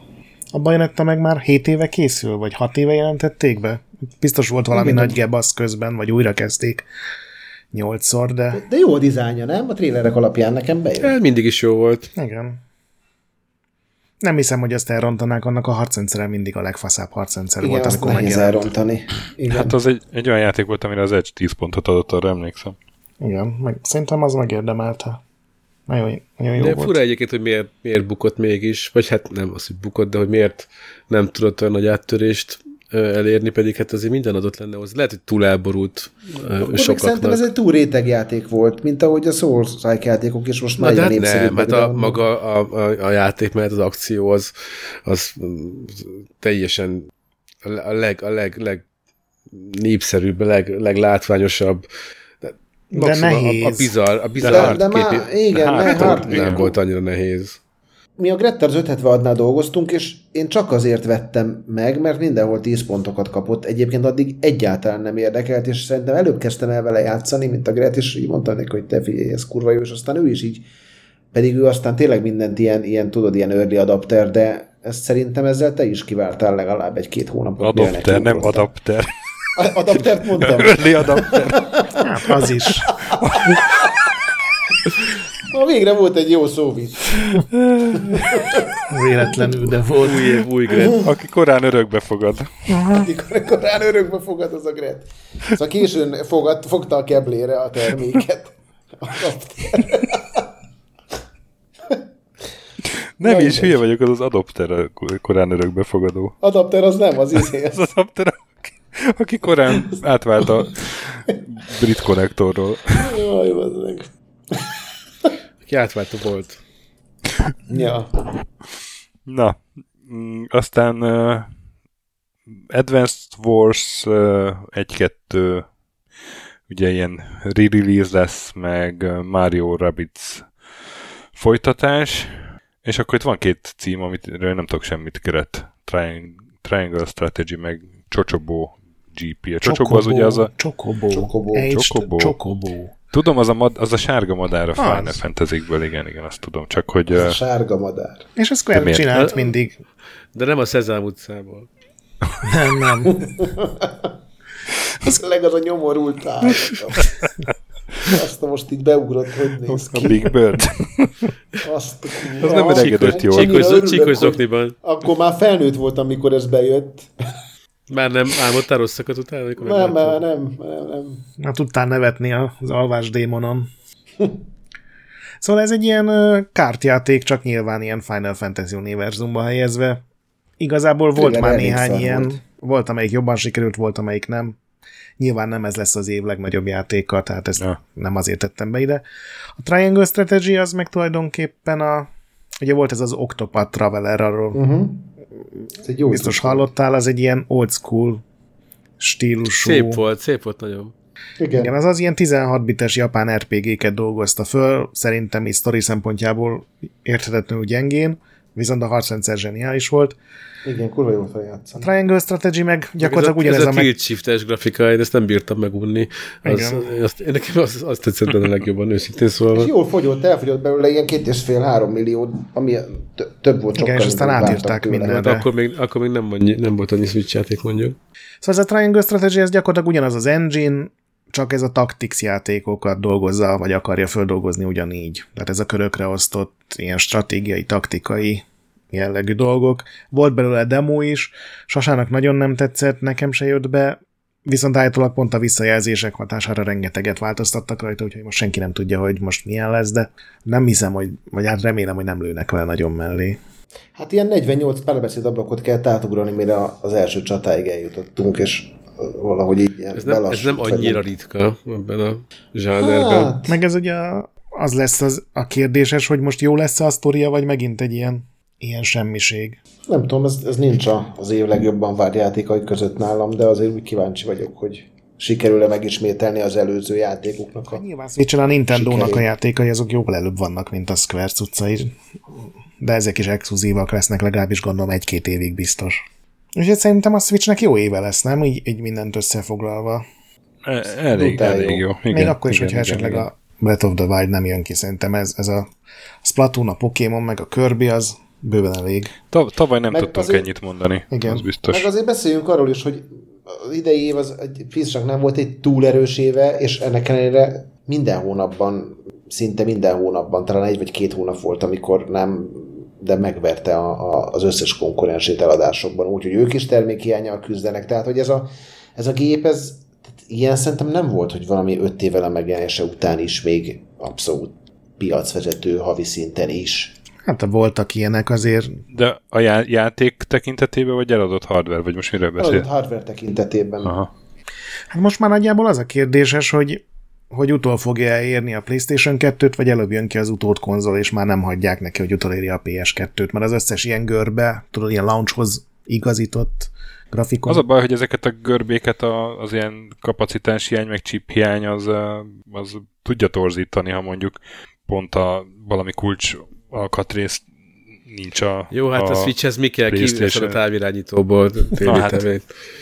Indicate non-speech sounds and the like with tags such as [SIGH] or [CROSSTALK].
A Bajonetta meg már 7 éve készül, vagy 6 éve jelentették be? Biztos volt valami nagy gebasz közben, vagy újra kezdték nyolcszor, de De jó a dizájnja, nem? A trélerek alapján nekem bejön. Hát mindig is jó volt. igen. Nem hiszem, hogy ezt elrontanák, annak a harcrendszere mindig a legfaszább harcrendszer Igen, volt, azt amikor nehéz megjelent. elrontani. Igen. Hát az egy, egy olyan játék volt, amire az Edge 10 pontot adott, arra emlékszem. Igen, meg, szerintem az megérdemelte. Nagyon, nagyon jó De volt. fura egyébként, hogy miért, miért bukott mégis, vagy hát nem az, hogy bukott, de hogy miért nem tudott olyan nagy áttörést ö, elérni, pedig hát azért minden adott lenne hozzá. Lehet, hogy túl elborult ö, Akkor még szerintem sokaknak. ez egy túl réteg játék volt, mint ahogy a Souls-like játékok is most Na, már de egyre hát népszerűbb. nem, mert meg a, de- maga a, a, a játék, mert az akció az, az mm, teljesen a le- a leg, a leg, leg népszerűbb, a leg, leglátványosabb. De, maximum A, a nehéz. bizarr, a bizarr de, de már, képé- igen, Hát, hát, ott hát, nem volt annyira nehéz. mi a Gretter 576-nál dolgoztunk, és én csak azért vettem meg, mert mindenhol 10 pontokat kapott. Egyébként addig egyáltalán nem érdekelt, és szerintem előbb kezdtem el vele játszani, mint a Gret, és így mondtam neki, hogy te figyelj, ez kurva jó, és aztán ő is így, pedig ő aztán tényleg mindent ilyen, ilyen tudod, ilyen early adapter, de ezt szerintem ezzel te is kiváltál legalább egy-két hónapot. mire Adapter, nem nekiugrottál. adapter. A- Adaptert mondtam. Early adapter. Hát, az [LAUGHS] is. Na, végre volt egy jó szóvic. Véletlenül, de volt. Új év, új Gret. Aki korán örökbe fogad. Mikor korán örökbe fogad az a Gret. Szóval későn fogad, fogta a keblére a terméket. A kapter. Nem Na, is hülye vagyok, az az adapter a korán örökbe fogadó. Adapter az nem, az izé. Az az adapter, aki, aki korán átvált a brit konnektorról. Jaj, bazd meg. Ki átváltó volt. Ja. Na, mm, aztán uh, Advanced Wars uh, 1-2 ugye ilyen re-release lesz, meg ö, Mario Rabbids folytatás, és akkor itt van két cím, amit erről nem tudok semmit keret. Triangle, Triangle Strategy, meg Chocobo GP. A Chocobo az ugye az a... Csokobó. Csokobó. Csokobó. Csokobó. Csokobó. Tudom, az a, mad, az a sárga madár a Final Az. Fantasy-ből, igen, igen, azt tudom. Csak hogy... Ez a ö, sárga madár. És a De Square miért? csinált mindig. De nem a Szezám utcából. Nem, nem. Ez tényleg az a nyomorult állat. Azt most így beugrott, hogy néz A ki. Big [LAUGHS] Bird. Azt, Az nem öregedett jól. Annyira Csíkos, örülök, csíkos hogy- zokniban. Akkor már felnőtt volt, amikor ez bejött. Már nem álmodtál rosszakat utána, amikor Nem, megláttad? már nem, nem, nem. Na, tudtál nevetni az alvás démonon. [LAUGHS] Szóval ez egy ilyen ö, kártjáték, csak nyilván ilyen Final Fantasy univerzumba helyezve. Igazából volt Igen, már elég néhány szar ilyen. volt. Volt. volt, amelyik jobban sikerült, volt, amelyik nem. Nyilván nem ez lesz az év legnagyobb játéka, tehát ezt Ja. ja. nem azért tettem be ide. A Triangle Strategy az meg tulajdonképpen a... Ugye volt ez az Octopath Traveler, arról Uh-huh. Ez egy jó Mhm. biztos kis- hallottál, az egy ilyen old school stílusú... Szép volt, szép volt nagyon. Igen. Igen, az az ilyen 16 bites japán RPG-ket dolgozta föl, szerintem így sztori szempontjából érthetetlenül gyengén, viszont a harcrendszer zseniális volt. Igen, kurva jól feljátszani. Triangle Strategy meg gyakorlatilag ez a, ugyanez ez a, a meg... tilt shiftes grafika, én ezt nem bírtam megunni. Az, Igen. azt, én nekem az, az tetszett benne legjobban, őszintén szólva. És jól fogyott, elfogyott belőle ilyen két és fél, három millió, ami tö- több volt sokkal. Igen, és aztán mint amit átírták vártak tőle. mindent. Hát akkor még, akkor még nem, annyi, nem volt annyi Switch játék, mondjuk. Szóval ez a Triangle Strategy, ez gyakorlatilag ugyanaz az engine, csak ez a tactics játékokat dolgozza, vagy akarja földolgozni ugyanígy. Tehát ez a körökre osztott ilyen stratégiai, taktikai jellegű dolgok. Volt belőle demo is, Sasának nagyon nem tetszett, nekem se jött be, viszont állítólag pont a visszajelzések hatására rengeteget változtattak rajta, úgyhogy most senki nem tudja, hogy most milyen lesz, de nem hiszem, hogy, vagy hát remélem, hogy nem lőnek vele nagyon mellé. Hát ilyen 48 párbeszéd ablakot kell átugrani, mire az első csatáig eljutottunk, és valahogy így ilyen Ez nem, ez nem belassult, annyira vagy ritka ebben a nem. zsánerben. Hát. Hát, Meg ez ugye a- az lesz az, a kérdéses, hogy most jó lesz a sztoria, vagy megint egy ilyen, ilyen semmiség. nem tudom, ez, ez nincs a- az év legjobban várt játékai között nálam, de azért úgy kíváncsi vagyok, hogy sikerül-e megismételni az előző játékoknak a... Nyilván szóval a Nintendo-nak a Sikerül. játékai, azok jóval előbb vannak, mint a Square cuccai, de ezek is exkluzívak lesznek, legalábbis gondolom egy-két évig biztos. Úgyhogy szerintem a Switchnek jó éve lesz, nem? Így, így mindent összefoglalva. E- Elég, Brutál elég jó. jó. Igen, Még akkor is, igen, hogyha igen, esetleg igen. a Breath of the Wild nem jön ki, szerintem ez, ez a Splatoon, a Pokémon, meg a Kirby az bőven elég. Ta- Tavaly nem Meg tudtunk azért- ennyit mondani, Igen. az biztos. Meg azért beszéljünk arról is, hogy az idei év az egy biztosak nem volt egy túl erős éve, és ennek ellenére minden hónapban, szinte minden hónapban, talán egy vagy két hónap volt, amikor nem de megverte a, a, az összes konkurensét eladásokban, úgyhogy ők is termékhiányjal küzdenek, tehát hogy ez a, ez a gép, ez ilyen szerintem nem volt, hogy valami öt évvel a megjelenése után is még abszolút piacvezető havi szinten is. Hát voltak ilyenek azért. De a já- játék tekintetében, vagy eladott hardware, vagy most miről Eladott beszél? hardware tekintetében. Aha. Hát most már nagyjából az a kérdéses, hogy hogy utol fogja elérni a PlayStation 2-t, vagy előbb jön ki az utód konzol, és már nem hagyják neki, hogy utolérje a PS2-t, mert az összes ilyen görbe, tudod, ilyen launchhoz igazított grafikon. Az a baj, hogy ezeket a görbéket a, az ilyen kapacitás hiány, meg chip hiány az, eh, az tudja torzítani, ha mondjuk pont a valami kulcs alkatrész nincs a... Jó, hát a, a Switchhez mi kell kiveszed a PlayStation. távirányítóból hát. tévétevét.